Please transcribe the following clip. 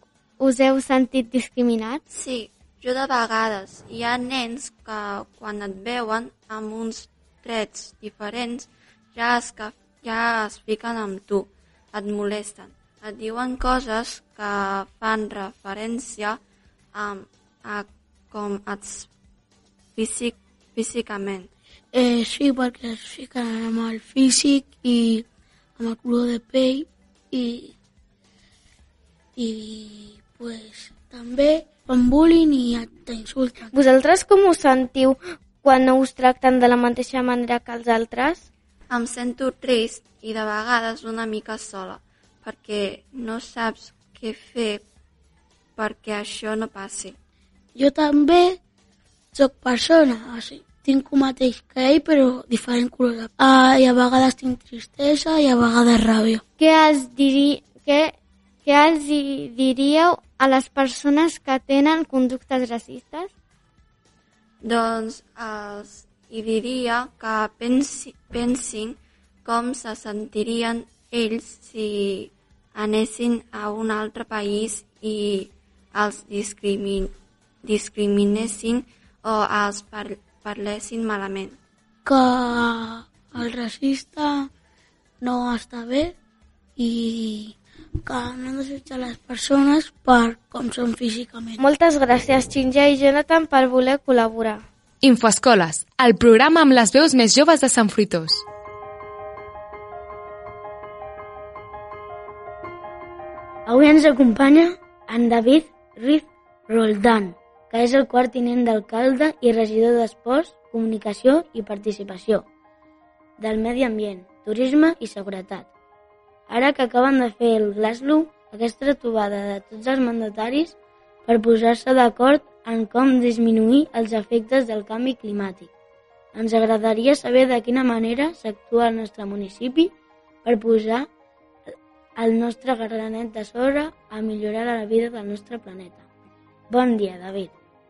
us heu sentit discriminats? Sí, jo de vegades. Hi ha nens que quan et veuen amb uns trets diferents ja es, ja es fiquen amb tu, et molesten. Et diuen coses que fan referència a, a com ets físic, físicament. Eh, sí, perquè es fiquen amb el físic i amb el color de pell i, i pues, també fan bullying i t'insulten. Vosaltres com us sentiu quan no us tracten de la mateixa manera que els altres? Em sento trist i de vegades una mica sola, perquè no saps què fer perquè això no passi. Jo també sóc persona, així, tinc el mateix que ell, però diferent color de pell. Ah, I a vegades tinc tristesa i a vegades ràbia. Què els, diri... què, què els diríeu a les persones que tenen conductes racistes? Doncs els hi diria que pensi, pensin com se sentirien ells si anessin a un altre país i els discrimin, discriminessin o els par, parlessin malament. Que el racista no està bé i que no han de jutjar les persones per com són físicament. Moltes gràcies, Xinja i Jonathan, per voler col·laborar. Infoescoles, el programa amb les veus més joves de Sant Fruitós. Avui ens acompanya en David Riz Roldán, que és el quart tinent d'alcalde i regidor d'Esports, Comunicació i Participació, del Medi Ambient, Turisme i Seguretat. Ara que acaben de fer el Glasgow, aquesta trobada de tots els mandataris per posar-se d'acord en com disminuir els efectes del canvi climàtic. Ens agradaria saber de quina manera s'actua al nostre municipi per posar el nostre granet de sorra a millorar la vida del nostre planeta. Bon dia, David.